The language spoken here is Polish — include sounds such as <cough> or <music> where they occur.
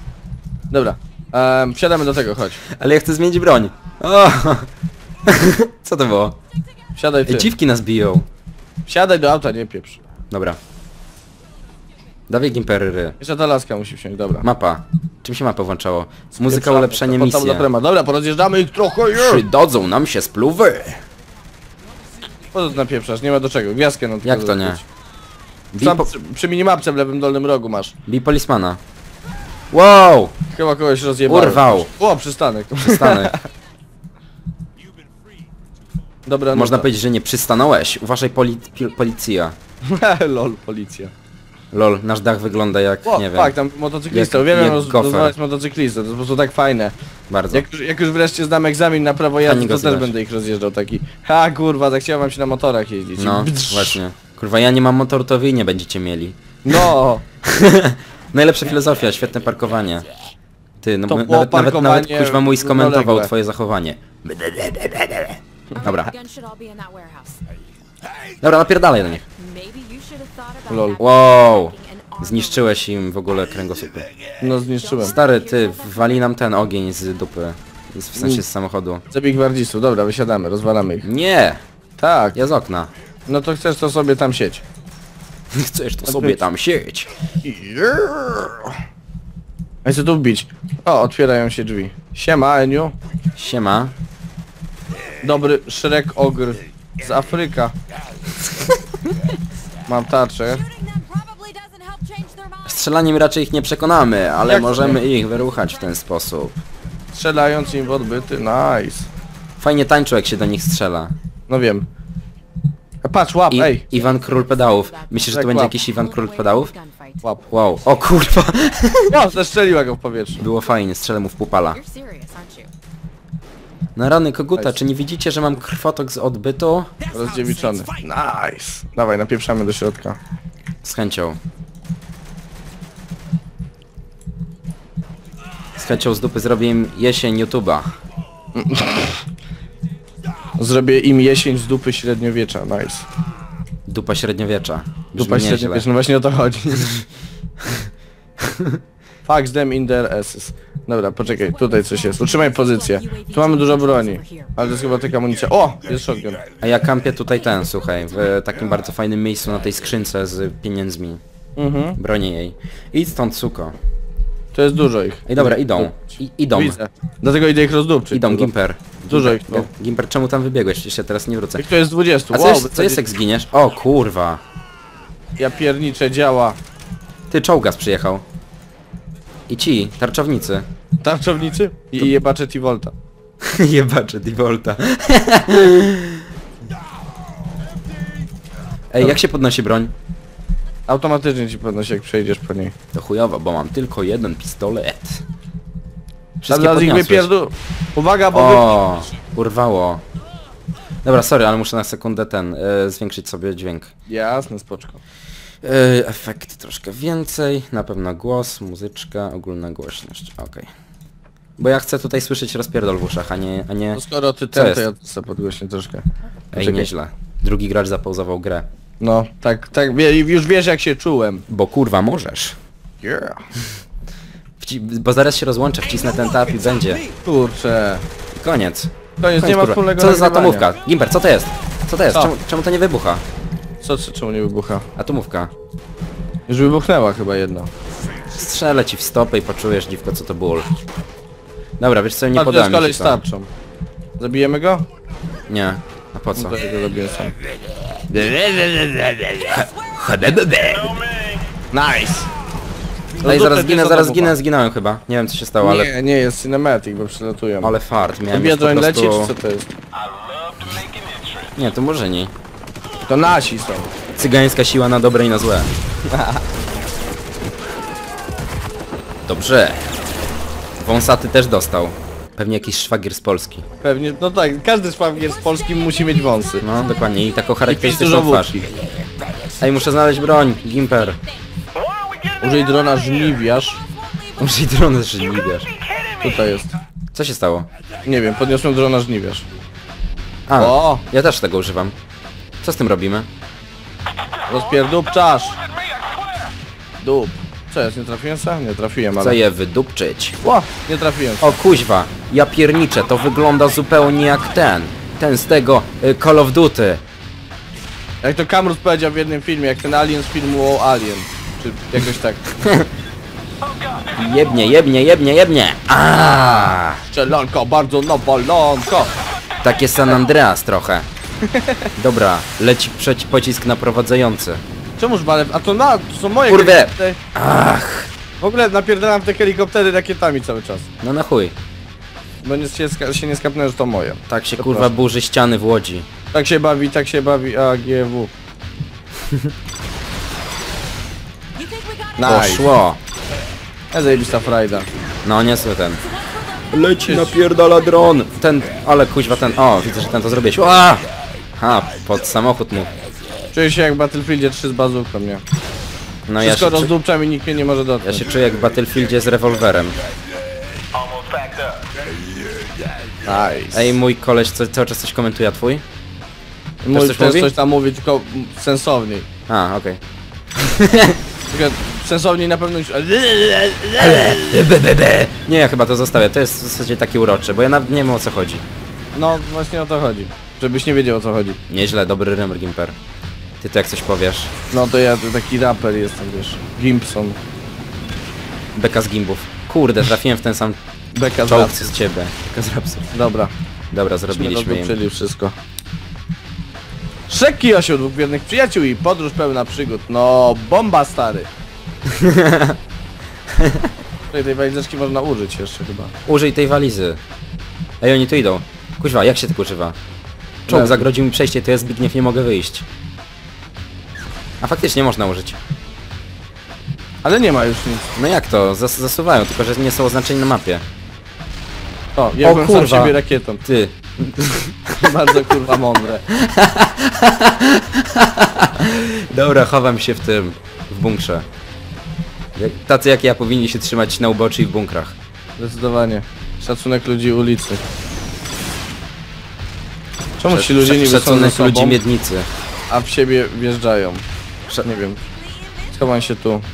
Dobra. Um, wsiadamy do tego, chodź. Ale ja chcę zmienić broń. O! <laughs> Co to było? Siadaj ty. Ej, dziwki nas biją. Siadaj do auta, nie pieprz. Dobra. Dawaj Gimperyry. Jeszcze ta laska musi wsiąść, dobra. Mapa. Czym się mapa włączało? Muzyka ulepszenie misji. Dobra, porozjeżdżamy ich trochę już. Przydodzą nam się spluwy. Po co tu napieprzasz? Nie ma do czego. Gwiazdkę tylko Jak to nie? Bij, po, przy, przy minimapce w lewym dolnym rogu masz. bij polismana. Wow! Chyba kogoś rozjebałem. Urwał. O, przystanek. Stanę. <laughs> Dobra, no Można to- powiedzieć, że nie przystanąłeś. Uważaj poli pil- policja. <laughs> Lol, policja. Lol, nasz dach wygląda jak, O, nie wiem, tak, tam motocyklista. Jak- Uwielbiam jak roz, gofer. rozmawiać z motocyklistą, to jest po prostu tak fajne. bardzo. Jak, już- jak już wreszcie zdam egzamin na prawo jazdy, go to też będę ich rozjeżdżał taki. Ha kurwa, tak chciałem się na motorach jeździć. No, Bdrz. właśnie. Kurwa, ja nie mam motoru, to wy nie będziecie mieli. No, <laughs> Najlepsza filozofia, świetne parkowanie. Ty, no, To było nawet, nawet, nawet parkowanie kuźwa mój skomentował równoległe. twoje zachowanie. Dobra. Dobra, napierdalaj na nich. Lol. Wow. Zniszczyłeś im w ogóle kręgosłupy. No zniszczyłem. Stary, ty, wali nam ten ogień z dupy. Z- W sensie z samochodu. Zabij gwardzistów, dobra, wysiadamy, rozwalamy ich. Nie! Tak, Ja z okna. no to chcesz to sobie tam sieć. <laughs> Chcesz to sobie tam sieć. A chcę tu wbić. O, otwierają się drzwi. Siema, Eniu. Siema. Dobry Shrek Ogr z Afryka. Mam tarczę. Strzelaniem raczej ich nie przekonamy, ale Jak możemy ich wyruchać w ten sposób. Strzelając im w odbyty, nice. Fajnie tańczą jak się do nich strzela. No wiem. A patrz, łap, I, ej. Iwan Król Pedałów. Myślisz, że to Tak, będzie łap. jakiś Iwan Król Pedałów? Łap. Wow. O kurwa. O, zestrzeliła go w powietrzu. Było fajnie, strzelę mu w pupala. You're serious? Na rany koguta, czy nie widzicie, że mam krwotok z odbytu? Rozdziewiczony. Nice. Dawaj, napieprzamy do środka. Z chęcią. Z chęcią z dupy zrobię im jesień YouTube'a. <laughs> Zrobię im jesień z dupy średniowiecza, nice. Dupa średniowiecza. Dupa Brzmi nieźle. średniowiecza, no właśnie o to chodzi. <laughs> Fax them in their asses. Dobra, poczekaj, tutaj coś jest. Utrzymaj pozycję. Tu mamy dużo broni. Ale to jest chyba taka amunicja. O! Jest shotgun. A ja kampię tutaj ten, słuchaj, w takim bardzo fajnym miejscu na tej skrzynce z pieniędzmi. Mhm. Bronię jej. Idź stąd, suko. To jest dużo ich. Ej, dobra, idą. I, idą. Widzę. Dlatego idę ich rozdupczyć. Idą, Dużo. Gimper. Dużo ich tu. Gimper, czemu tam wybiegłeś? Ja teraz nie wrócę. Ich to jest 20. A co wow, jest, co jest jak zginiesz? O kurwa. Ja pierniczę działa. Ty, czołgaz przyjechał. I ci, tarczownicy. Tarczownicy i jebacze T-Volta. <laughs> Jebacze Divolta. <laughs> Ej, jak się podnosi broń? Automatycznie ci podnosi jak przejdziesz po niej. To chujowo, bo mam tylko jeden pistolet. Zaraz ich wypierdu... Uwaga, bo wy... O, urwało. Dobra, sorry, ale muszę na sekundę ten, e, zwiększyć sobie dźwięk. Jasne, spoczko. E, efekt troszkę więcej, na pewno głos, muzyczka, ogólna głośność, okej. Bo ja chcę tutaj słyszeć rozpierdol w uszach, a nie, a nie... No skoro ty ten, to ja sobie podgłośnię troszkę. Ej, Poczekaj. nieźle. Drugi gracz zapauzował grę. No, tak, tak, wie, już wiesz jak się czułem. Bo kurwa możesz. Yeah. Wci bo zaraz się rozłączę, wcisnę ten tab i będzie. Kurczę. I koniec. Koniec, nie Koniec, ma kurwa. wspólnego Co to za nagrywania. atomówka? Gimper, co to jest? Co to jest? Co? Czemu, czemu to nie wybucha? Co, co, czemu nie wybucha? Atomówka. Już wybuchnęła chyba jedna. Strzelę ci w stopę i poczujesz dziwko co to ból. Dobra, wiesz co, nie podałem jest kolej ci z to. tarczą. Zabijemy go? Nie. A po co? No to ja go zabiję sam. Nice! Ej, zaraz dupę zginę, bierz zaraz od zginę, zginąłem chyba. Nie wiem co się stało, ale... Nie, nie jest cinematic, bo przylatują. Ale fart, miałem To już po biedroń leci, prostu... czy co to jest? Nie, to murzyni. To nasi są. Cygańska siła na dobre i na złe. <laughs> Dobrze. Wąsaty też dostał. Pewnie jakiś szwagier z Polski. Pewnie, no tak, każdy szwagier z Polski musi mieć wąsy. No, dokładnie. I taką charakterystyczną twarz. Ej, muszę znaleźć broń. Gimper. Użyj drona żniwiarz. Muszę dronę żniwiarz. Tutaj jest. Co się stało? Nie wiem, podniosłem drona żniwiarz. A, O! ja też tego używam. Co z tym robimy? Rozpierdupczasz! Dup. Co jest, nie trafiłem sam? Nie trafiłem, ale... je wydupczyć? Ło, nie trafiłem. O kuźwa, ja pierniczę, to wygląda zupełnie jak ten. Ten z tego y, Call of Duty. Jak to Kamrus powiedział w jednym filmie, jak ten alien z filmu o Alien. Czy jakoś tak. <laughs> Jebnie, jebnie, jebnie, jebnie. A, Strzelanko, bardzo na balonko! Takie San Andreas trochę. <laughs> Dobra, leci przeci pocisk naprowadzający. Czemuż walę? A to na, to są moje Kurwę. helikoptery. Ach, W ogóle napierdalam te helikoptery rakietami cały czas. no na chuj. Bo nie, się, ska- się nie skapnę, że to moje. Tak się kurwa burzy ściany w Łodzi. Tak się bawi, tak się bawi AGW. You think we got it? Nice. Poszło. Ja zajebista frajda. No niezły ten. Leci napierdala dron. Ten, ale kuźwa ten, o widzę, że ten to zrobiłeś. Ła! Ha, pod samochód mu. Czuję się jak w Battlefieldzie 3 z bazooką, nie? No ja Wszystko czu, rozdupczam i nikt mnie nie może ja dotknąć. się czuję jak w Battlefieldzie z rewolwerem. Nice. Ej, mój koleś co, cały czas coś komentuje, a twój? Mój coś mówi? coś tam mówi, tylko sensowniej. A, okej. Tylko sensowniej na pewno niż... <laughs> Nie, ja chyba to zostawię, to jest w zasadzie takie urocze, bo ja nawet nie wiem o co chodzi. No właśnie o to chodzi. Żebyś nie wiedział o co chodzi. Nieźle, dobry rymer, Gimper. Ty to jak coś powiesz. No to ja to taki raper jestem, wiesz. Gimpson. Beka z gimbów. Kurde, trafiłem w ten sam <laughs> Beka z czołg z ciebie. Beka z rapsów. Dobra. Dobra, Zrobiliśmy im. wszystko. Szeki osioł dwóch wiernych przyjaciół i podróż pełna przygód. No, bomba stary. <laughs> Tutaj tej walizeczki można użyć jeszcze chyba. Użyj tej walizy. Ej, oni tu idą. Kuźwa, jak się tego używa? Czołg Nie. zagrodził mi przejście, to ja Zbigniew nie mogę wyjść. A faktycznie można użyć. Ale nie ma już nic. No jak to? Zas zasuwają, tylko że nie są oznaczeni na mapie. O, ja O, kurwa. siebie rakietą. Ty. <laughs> Bardzo kurwa mądre. <laughs> Dobra, chowam się w tym, w bunkrze. Jak, tacy jak ja powinni się trzymać na uboczy i w bunkrach. Zdecydowanie. Szacunek ludzi ulicy. Czemu ci ludzie ze Szacunek sobą, ludzi miednicy. a w siebie wjeżdżają? Sz Nie wiem. Schowam się tu.